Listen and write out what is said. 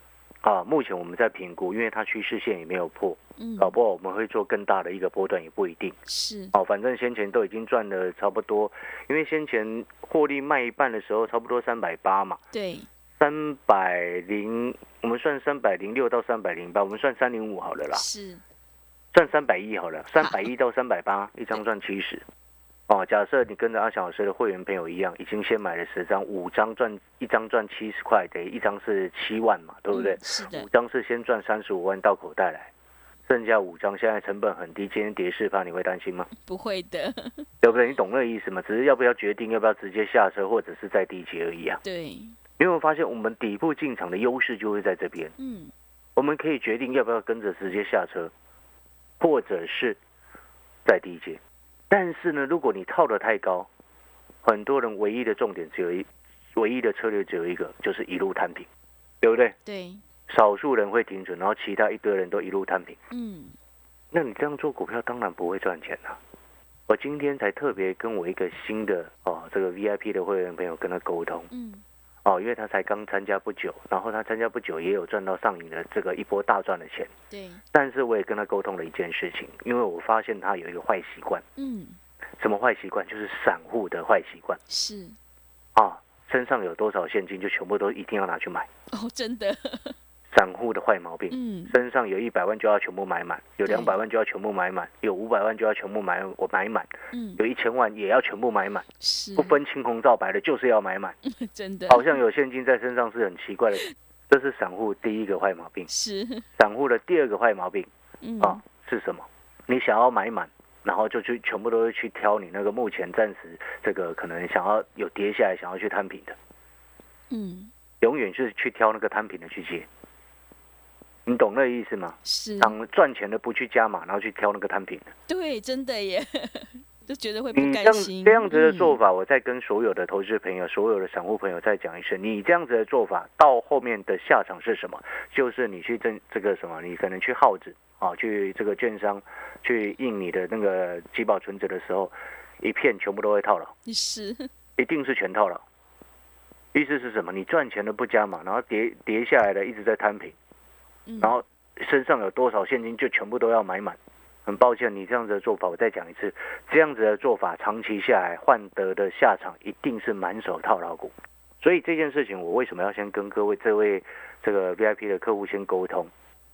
啊，目前我们在评估，因为它趋势线也没有破，嗯，搞不好我们会做更大的一个波段，也不一定。是，哦，反正先前都已经赚了差不多，因为先前获利卖一半的时候，差不多三百八嘛，对，三百零，我们算三百零六到三百零八，我们算三零五好了啦，是，算三百一好了，三百一到三百八，一张赚七十。哦，假设你跟着阿翔老师的会员朋友一样，已经先买了十张，五张赚一张赚七十块，等于一张是七万嘛，对不对嗯？是五的，张是先赚三十五万到口袋来，剩下五张现在成本很低，今天跌四趴，你会担心吗？不会的， 对不对？你懂那个意思吗？只是要不要决定要不要直接下车，或者是在低阶而已啊。对，因为我发现我们底部进场的优势就会在这边，嗯，我们可以决定要不要跟着直接下车，或者是在低阶。但是呢，如果你套的太高，很多人唯一的重点只有一，唯一的策略只有一个，就是一路摊平，对不对？对，少数人会停损，然后其他一堆人都一路摊平。嗯，那你这样做股票当然不会赚钱啦、我今天才特别跟我一个新的哦，这个 VIP 的会员朋友跟他沟通，嗯，哦，因为他才刚参加不久，然后他参加不久也有赚到上瘾的这个一波大赚的钱，对，但是我也跟他沟通了一件事情，因为我发现他有一个坏习惯，嗯，什么坏习惯？就是散户的坏习惯是，啊，身上有多少现金就全部都一定要拿去买，哦，真的，散户的坏毛病。嗯，身上有一百万就要全部买满，有对两百万就要全部买满，有五百万就要全部买我买满，嗯，有一千万也要全部买满，是，不分青红皂白的，就是要买满。真的，好像有现金在身上是很奇怪的，这是散户第一个坏毛病。是，散户的第二个坏毛病嗯，啊是什么？你想要买满，然后就去全部都是去挑你那个目前暂时这个可能想要有跌下来想要去摊平的，嗯，永远是去挑那个摊平的去接。你懂那意思吗？是，想赚钱的不去加码，然后去挑那个摊平的。对，真的耶， 就觉得会不你嗯这甘样心，这样子的做嗯法，我再跟所有的投资朋友、所有的散户朋友再讲一声，你这样子的做法到后面的下场是什么？就是你去挣这个什么，你可能去耗子啊，去这个券商去印你的那个集保存折的时候，一片全部都会套牢，是，一定是全套牢。意思是什么？你赚钱的不加码，然后跌跌下来的一直在摊平，嗯然后身上有多少现金就全部都要买满。很抱歉，你这样子的做法，我再讲一次，这样子的做法长期下来换得的下场一定是满手套牢股。所以这件事情，我为什么要先跟各位这位这个 VIP 的客户先沟通？